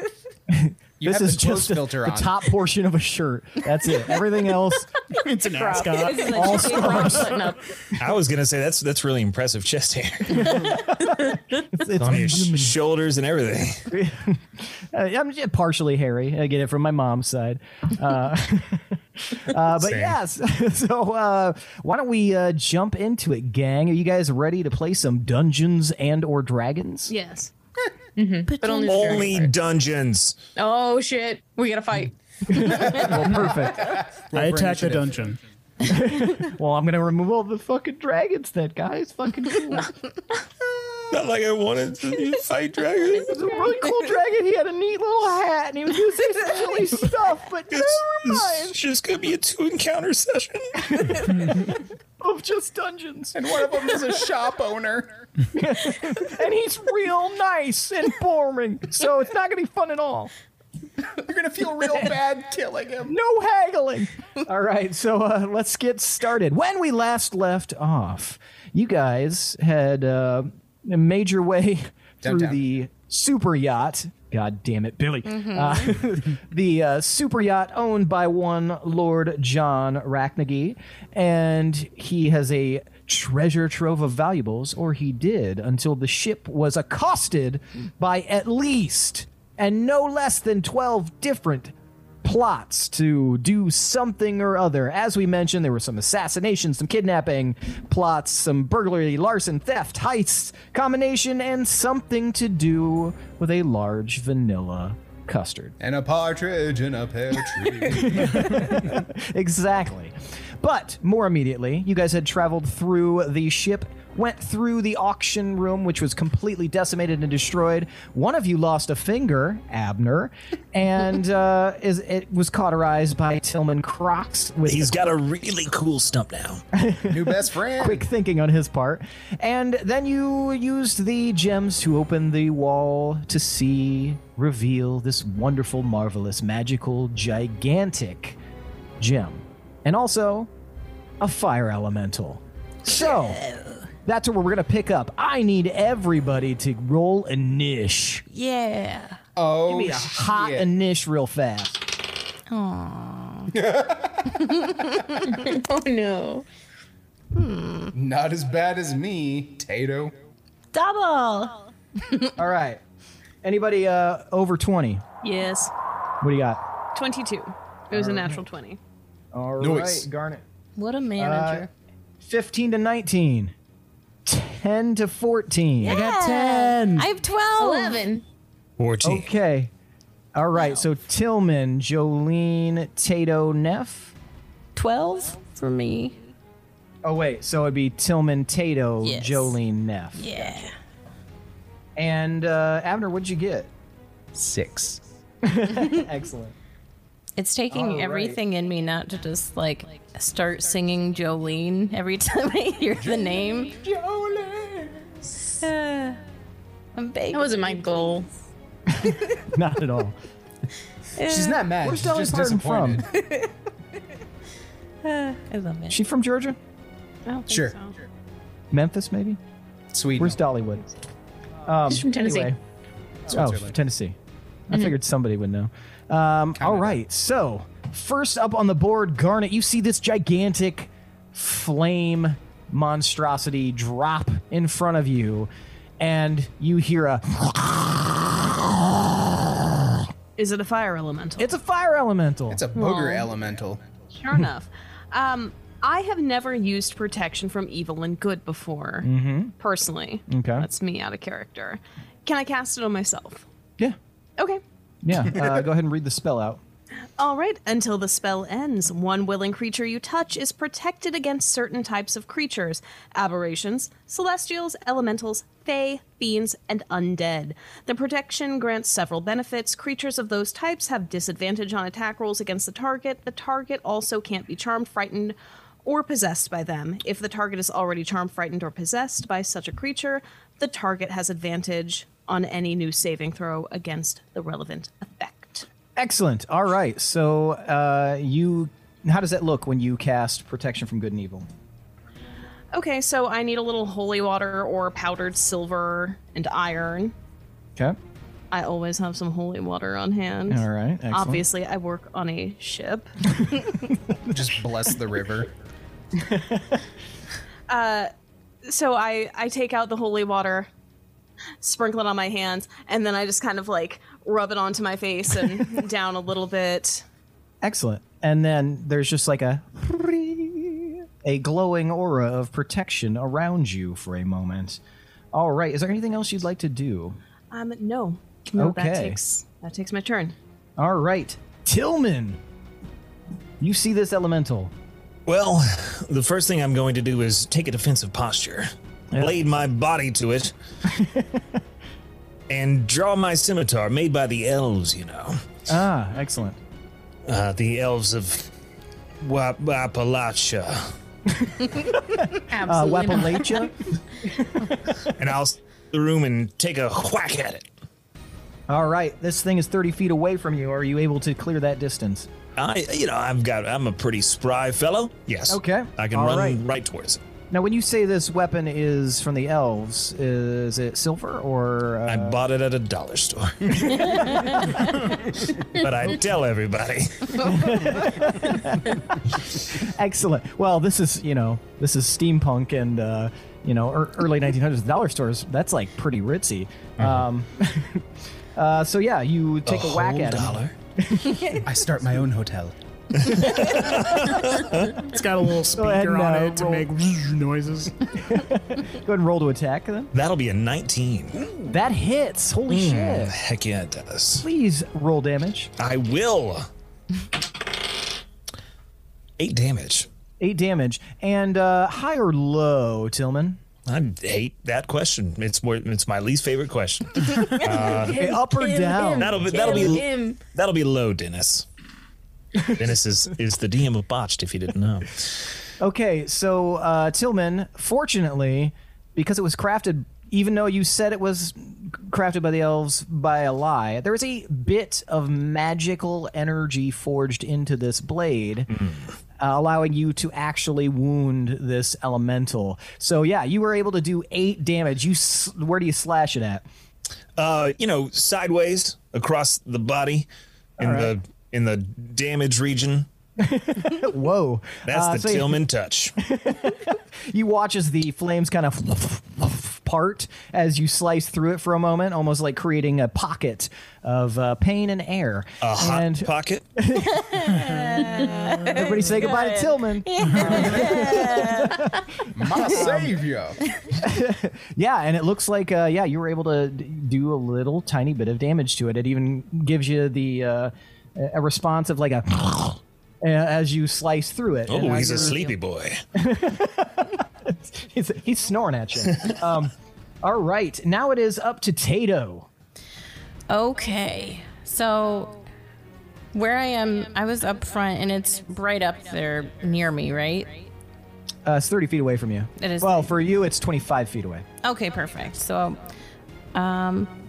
is You this have is the clothes just the, filter the on. top portion of a shirt. That's it. Everything else, it's an ascot. All up. I was gonna say that's that's really impressive chest hair it's, it's on your sh- shoulders and everything. Uh, I'm just partially hairy. I get it from my mom's side. Uh, uh, but Same. yes, so uh, why don't we uh, jump into it, gang? Are you guys ready to play some Dungeons and or Dragons? Yes. But only. Only dungeons. Oh shit! We gotta fight. Well, perfect. I attack the initiative. dungeon. well, I'm gonna remove all the fucking dragons, then, guys. Fucking cool. Not like I wanted to fight dragons. It was a really cool dragon. He had a neat little hat, and he was doing some silly stuff. But never mind. just gonna be a two encounter session. Of just dungeons, And one of them is a shop owner. and he's real nice and boring, so it's not gonna be fun at all. You're gonna feel real bad killing him. No haggling. All right, so uh, let's get started. When we last left off, you guys had uh, made your way through Downtown. the super yacht. God damn it, Billy. Uh, the uh, super yacht owned by one Lord John Racknagy, and he has a treasure trove of valuables, or he did, until the ship was accosted by at least and no less than 12 different plots to do something or other. As we mentioned, there were some assassinations, some kidnapping plots, some burglary, larceny, theft, heists, combination, and something to do with a large vanilla custard. And a partridge in a pear tree. exactly. But more immediately, you guys had traveled through the ship, went through the auction room, which was completely decimated and destroyed. One of you lost a finger, Abner, and uh, is, it was cauterized by Tillman Crocs with He's got a really cool stump now. New best friend. quick thinking on his part. And then you used the gems to open the wall to see, reveal this wonderful, marvelous, magical, gigantic gem. And also a fire elemental. So that's where we're going to pick up. I need everybody to roll a niche. Yeah. Oh, Be a hot shit. a niche real fast. Oh no! Not as bad as me, Tato. Double. All right. Anybody uh, over 20? Yes. What do you got? 22. It was a natural 20. All right, Nice. Garnet. What a manager. 15 Uh, to 19 10 to 14 I got 10. I have 12. Eleven. Fourteen. okay all right so tillman jolene tato neff 12 for me. oh wait so it'd be tillman tato Yes. jolene neff Yeah. and uh, abner what'd you get Six. excellent It's taking All everything in me not to just like start singing Jolene every time I hear the name. Jolene. I'm begging. That wasn't my goal. not at all She's not mad. where's She's dolly just parton disappointed. from I love it. she from georgia Sure. memphis maybe Sweet. where's dollywood She's from Tennessee. anyway oh Switzerland. tennessee i figured somebody would know um, all right so first up on the board garnet you see this gigantic flame monstrosity drop in front of you and you hear a Is it a fire elemental? it's a fire elemental It's a booger elemental. Sure enough. Um, I have never used protection from evil and good before, mm-hmm. personally. okay That's me out of character. Can I cast it on myself? yeah Okay. yeah uh, go ahead and read the spell out All right, until the spell ends, one willing creature you touch is protected against certain types of creatures aberrations, celestials, elementals, fae, fiends, and undead. The protection grants several benefits. Creatures of those types have disadvantage on attack rolls against the target. The target also can't be charmed, frightened, or possessed by them. If the target is already charmed, frightened, or possessed by such a creature, the target has advantage on any new saving throw against the relevant effect. Excellent. All right. So uh, you, how does that look when you cast protection from good and evil? Okay, so I need a little holy water or powdered silver and iron. Okay. I always have some holy water on hand. All right. Excellent. Obviously, I work on a ship. Just bless the river. so I I take out the holy water, sprinkle it on my hands, and then I just kind of like rub it onto my face and down a little bit. Excellent. And then there's just like a a glowing aura of protection around you for a moment. All right. Is there anything else you'd like to do? Um, no, no, that Okay. takes that takes my turn. All right. Tillman. You see this elemental. Well, the first thing I'm going to do is take a defensive posture, blade my body to it, and draw my scimitar made by the elves, you know. Ah, excellent. Uh, the elves of Wa- Appalachia. Uh, Absolutely. not. Wapalacha. And I'll s- the room and take a whack at it. All right. This thing is 30 feet away from you. Are you able to clear that distance? I, you know, I've got, I'm a pretty spry fellow. Yes. Okay. I can All run right. right. towards it. Now, when you say this weapon is from the elves, is it silver or? Uh, I bought it at a dollar store. but I tell everybody. excellent. Well, this is you know this is steampunk and uh, you know ear- early 1900s dollar stores. That's like pretty ritzy. Mm-hmm. Um, uh, so yeah, you take a, whack whole at it. dollar. I start my own hotel. It's got a little speaker ahead and, on uh, it to roll. make noises. Go ahead and roll to attack then. That'll be a 19. That hits. Holy shit! Heck yeah, it does. Please roll damage. I will. Eight damage. Eight damage and uh, high or low, Tillman. I hate that question. It's wor- it's my least favorite question. Hey, up or down? That'll be that'll Kill be him. that'll be low, Dennis. Dennis is, is the DM of botched if you didn't know. Okay, so uh, Tillman, fortunately, because it was crafted, even though you said it was crafted by the elves by a lie, there was a bit of magical energy forged into this blade, uh, allowing you to actually wound this elemental. So yeah, you were able to do eight damage. You s- where do you slash it at? Uh, you know, sideways across the body in the in the damage region. Whoa, That's Uh, the so you- Tillman touch. you watch as the flames kind of part as you slice through it for a moment, almost like creating a pocket of uh, pain and air. A hot and pocket. everybody say goodbye to Tillman. My savior. Yeah, and it looks like uh, yeah, you were able to d- do a little tiny bit of damage to it. It even gives you the uh, a response of like a as you slice through it. Oh, And he's a you're- sleepy boy. He's, he's snoring at you. um, all right, now it is up to Tato. Okay. So where I am, I was up front and it's right up there near me, right? Uh, it's thirty feet away from you. It is Well, for you, it's twenty-five feet away. Okay, perfect. So um